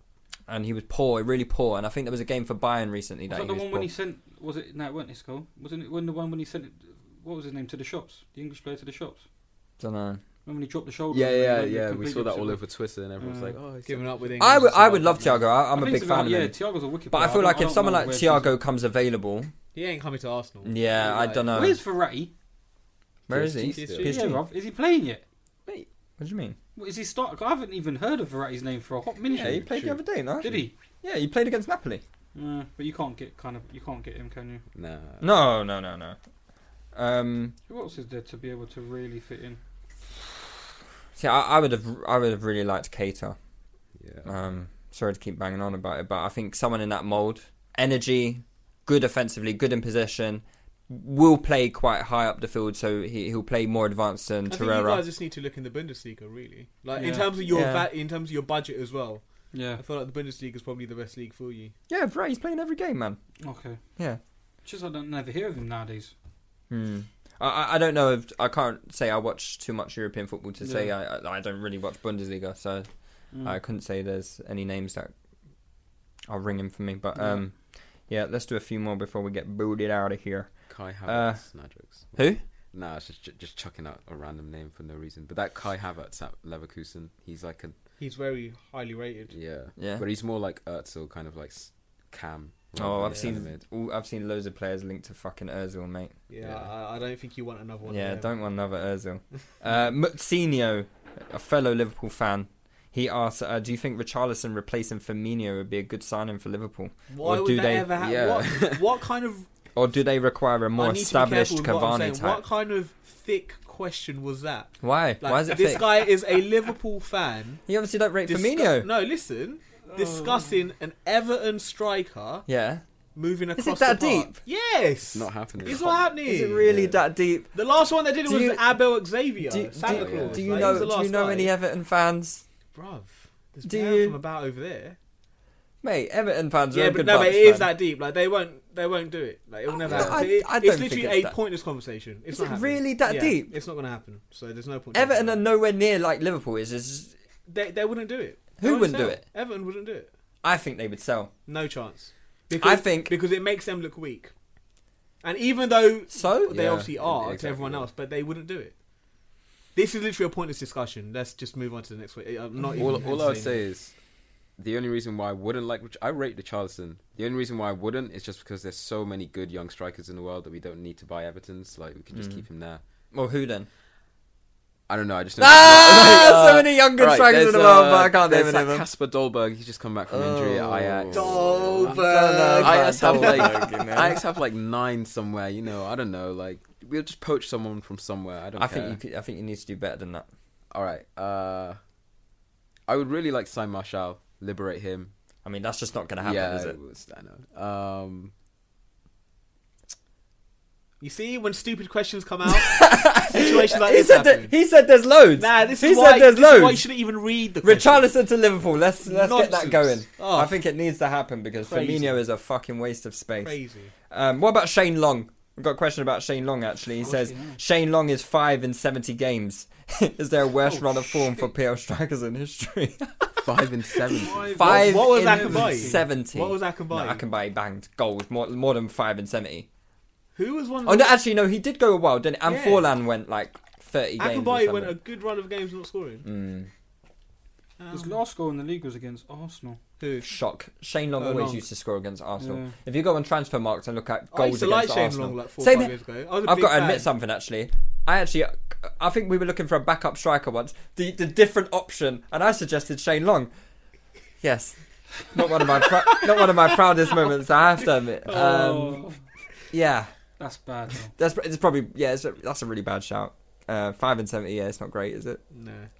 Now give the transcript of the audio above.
and he was poor, really poor. And I think there was a game for Bayern recently Was that he that the was one poor. when he sent? Was it? No, it weren't his goal. Wasn't it when the one when he sent? It, what was his name to the shops? The English player to the shops. Dunno. Remember when he dropped the shoulder? Yeah, and yeah, went yeah. We completely saw that opposite all way? over Twitter, and everyone's Mm. like, "Oh, he's Giving up with England. I would, as I well. would love Thiago. I, I'm I a think big so, fan of Yeah, him. Thiago's a wicked. But I player. feel don't- like if don't someone know like where he's at. Thiago comes available, He ain't coming to Arsenal. yeah, I Like- don't know. Where's Verratti? Where is he? PSG Yeah, PSG. bruv. Is he playing yet? Wait, what do you mean? What, Is he start? I haven't even heard of Verratti's name for a hot minute. Yeah, he played the other day, no? Did he? Yeah, he played against Napoli. Uh, but you can't get kind of you can't get him, can you? nah." No, no, no, no. Um, Who else is there to be able to really fit in? see, I, I would have, I would have really liked Cater. Yeah. Um, sorry to keep banging on about it, but I think someone in that mold, energy, good offensively, good in possession, will play quite high up the field, so he, he'll play more advanced than I think you Torreira. guys just need to look in the Bundesliga, really. Like in Yeah. terms of your Yeah. va- in terms of your budget as well. Yeah. I feel like the Bundesliga is probably the best league for you. Yeah, right. He's playing every game, man. Okay. Yeah. Just I don't never hear of him nowadays. Hmm. I- I, I don't know if I can't say I watch too much European football to say Yeah. I, I I don't really watch Bundesliga, so Mm. I couldn't say there's any names that are ringing for me. But um, yeah, let's do a few more before we get booted out of here. Kai Havertz, nah jokes. uh, Who? Nah, it's just just chucking out a random name for no reason. But that Kai Havertz at Leverkusen, he's like a He's very highly rated. yeah, Yeah. But he's more like Ertzel, kind of like s- Cam. rather Oh, than I've seen Semedo. all, I've seen loads of players linked to fucking Özil, mate. Yeah, Yeah. I, I don't think you want another one. yeah, of them. don't want another Özil. uh, Mutsinho a fellow Liverpool fan. He asks, uh, "Do you think Richarlison replacing Firmino would be a good signing for Liverpool, Why or would do that they, ever happen? yeah. What, what kind of or do they require a I more need to be established careful with what I'm Cavani saying. type? What kind of thick question was that? Why? Like, Why is it this thick? guy is a Liverpool fan. You obviously don't rate discuss- Firmino. Oh. No, listen. Discussing an Everton striker Yeah, moving it across that the park. deep? Yes. Not happening. It's not happening. is it really that deep? The last one they did Do was you- Abel Xavier. Do, Santa do- Claus. do you Like, he was know? Do the you last know guy. any Everton fans? Bruv, there's Do do you- from about over there. Mate, Everton fans are Yeah, a but good no, but bunch, it is man. that deep. Like they won't, they won't do it. Like it will never no, happen. I- So it- I don't it's think literally it's a that- pointless conversation. It's Is not it happening. really that Yeah, deep? It's not going to happen. So there's no point. Everton are nowhere near like Liverpool is. is they, they wouldn't do it. Who They won't wouldn't do sell. it? Everton wouldn't do it. I think they would sell. No chance. Because, think- because it makes them look weak. And even though So? they Yeah, obviously are to exactly, everyone yeah. else, but they wouldn't do it. This is literally a pointless discussion. Let's just move on to the next one. Uh, I'm not all, even all I would say entertaining. is the only reason why I wouldn't like Rich- I rate Richarlison. The only reason why I wouldn't is just because there's so many good young strikers in the world that we don't need to buy Everton's. Like we can Mm. just keep him there. Well, who then? I don't know. I just don't Ah, so many young good Alright, strikers in there's, the world, uh, but I can't name there's any of that them. Oh, Casper Dolberg. He's just come back from injury at Ajax. I Ajax have like Ajax have like nine somewhere. You know, I don't know. Like we'll just poach someone from somewhere. I don't. I care. think you could, I think you need to do better than that. All right. Uh, I would really like Sign Marshall. Liberate him. I mean, that's just not going to happen, yeah, is it? it was- I know. Um, You see, when stupid questions come out, situations like he this said happen. that, he said there's loads. nah, this he is, said why, there's this is why you loads. shouldn't even read the question. Richarlison to Liverpool. Let's let's get that Nonsense. going. Oh. I think it needs to happen because Crazy. Firmino is a fucking waste of space. Crazy. Um, what about Shane Long? We've got a question about Shane Long actually. He says Shane Long is five in seventy games. is there a Oh, worse run of form for PL strikers in history? five and seven. five what was in Akinbaye? seventy. What was Akinbaye? No, Akinbaye banged gold more, more than five and seventy. Who was one of Oh no, the- actually no, he did go a while. Didn't and Yeah. Forlan went like thirty games. or Akinbaye went a something. Mm. good run of games not scoring. His last goal in the league was against Arsenal. Who? Shock. Shane Long Oh, always Long. used to score against Arsenal. Yeah. If you go on transfer marks and look at I goals used to like against Shane Arsenal, Long like four Same five here. years ago. I was a I've big got to fan. admit something actually. I actually, I think we were looking for a backup striker once, the, the different option, and I suggested Shane Long. Yes, not one of my prou- not one of my proudest moments. I have to admit. Um, Oh, yeah, that's bad. Though. that's it's probably yeah, it's a, that's a really bad shout. Uh, five and seventy, yeah, it's not great, is it? No.